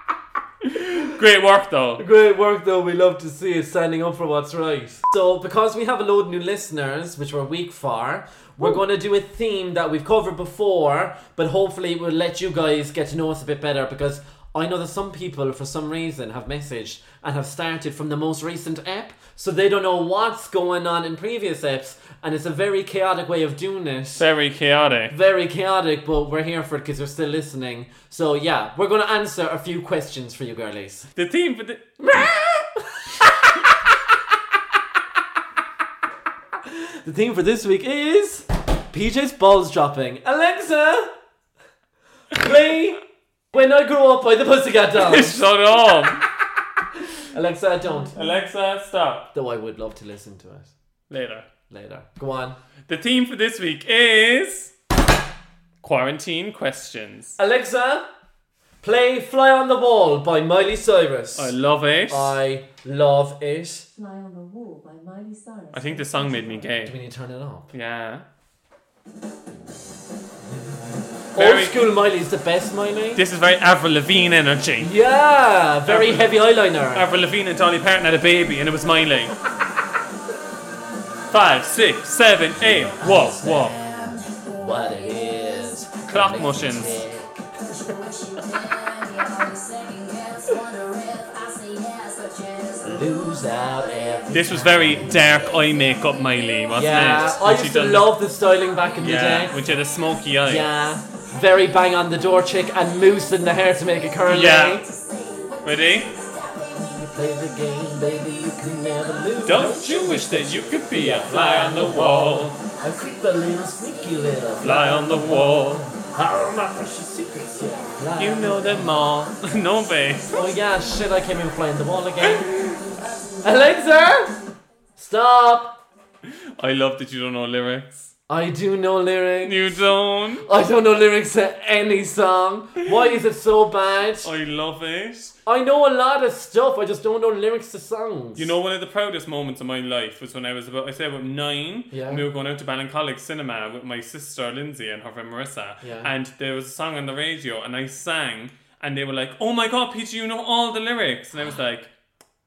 Great work though. Great work, though. We love to see it standing up for what's right. So, because we have a load of new listeners, which we're weak for, we're going to do a theme that we've covered before, but hopefully we'll let you guys get to know us a bit better because I know that some people, for some reason, have messaged and have started from the most recent app, so they don't know what's going on in previous apps, and it's a very chaotic way of doing it Very chaotic. very chaotic, but we're here for it because you're still listening. So yeah, we're gonna answer a few questions for you, girlies. The team for the The theme for this week is PJ's balls dropping. Alexa, play "When I Grew Up" by the Pussycat Dolls. Shut up. Alexa, I don't. Alexa, stop. Though I would love to listen to it Later. later. Go on, The theme for this week is quarantine questions. Alexa, play "Fly on the Wall" by Miley Cyrus. I love it. I love it. Fly on the Wall by Miley Cyrus. I think the song made me Do gay. we need to turn it up? Yeah. Old Very- school Miley is the best Miley. This is very Avril Lavigne energy. Yeah, very heavy eyeliner. Avril Lavigne and Dolly Parton had a baby and it was Miley. Five, six, seven, eight. Whoa, whoa. What it is. Clock motions. Lose out every. This was very dark eye makeup Miley, wasn't Yeah, it? I When she used to done- love the styling back in Yeah, the day. which had a smoky eye. Yeah, very bang on the door chick and moose in the hair to make it curly. Yeah. Ready? Play the game, baby, you can never lose. Don't you wish that you could be a fly on the wall? I creep a little sneaky little. Fly on the wall. All my precious secrets, yeah. Lie. You know them all. no bass. Oh yeah, shit, I came in flying the wall again. Alexa! Stop! I love that you don't know lyrics. I do know lyrics. You don't. I don't know lyrics to any song. Why is it so bad? I love it. I know a lot of stuff, I just don't know lyrics to songs. You know, one of the proudest moments of my life was when I was about, I say, about nine. Yeah. And we were going out to Ballincollig Cinema with my sister Lindsay and her friend Marissa. Yeah. And there was a song on the radio, and I sang, and they were like, "Oh my God, Peter, you know all the lyrics," and I was like,